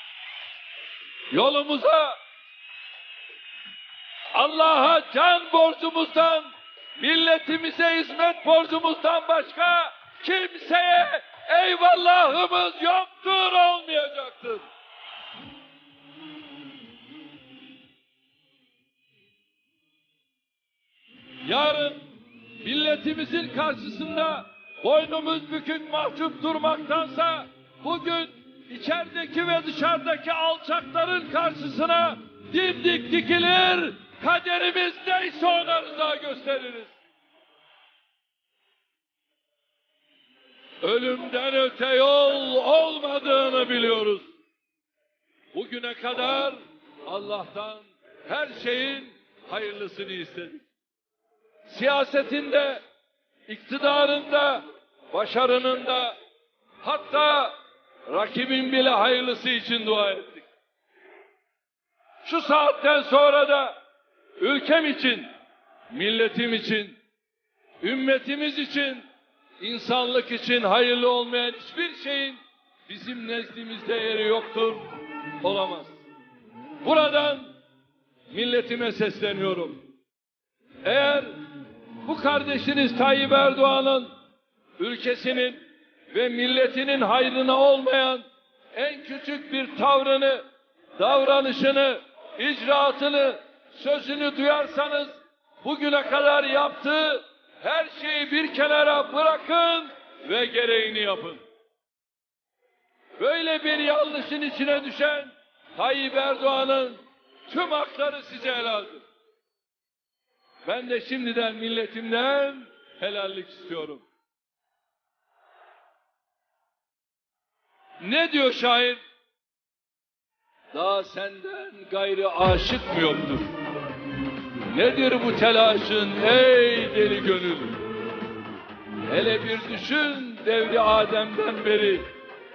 Yolumuza Allah'a can borcumuzdan, milletimize hizmet borcumuzdan başka kimseye eyvallahımız yoktur, olmayacaktır. Yarın milletimizin karşısında boynumuz bükük mahcup durmaktansa bugün içerideki ve dışarıdaki alçakların karşısına dimdik dikilir, kaderimiz neyse ona rıza gösteririz. Ölümden öte yol olmadığını biliyoruz. Bugüne kadar Allah'tan her şeyin hayırlısını istedik. Siyasetinde, iktidarında, başarının da hatta rakibin bile hayırlısı için dua ettik. Şu saatten sonra da ülkem için, milletim için, ümmetimiz için, insanlık için hayırlı olmayan hiçbir şeyin bizim nezdimizde yeri yoktur, olamaz. Buradan milletime sesleniyorum. Eğer bu kardeşiniz Tayyip Erdoğan'ın ülkesinin ve milletinin hayrına olmayan en küçük bir tavrını, davranışını, icraatını, sözünü duyarsanız bugüne kadar yaptığı her şeyi bir kenara bırakın ve gereğini yapın. Böyle bir yanlışın içine düşen Tayyip Erdoğan'ın tüm hakları size helaldir. Ben de şimdiden milletimden helallik istiyorum. Ne diyor şair? Daha senden gayrı aşık mı yoktur? Nedir bu telaşın ey deli gönül? Hele bir düşün devri Adem'den beri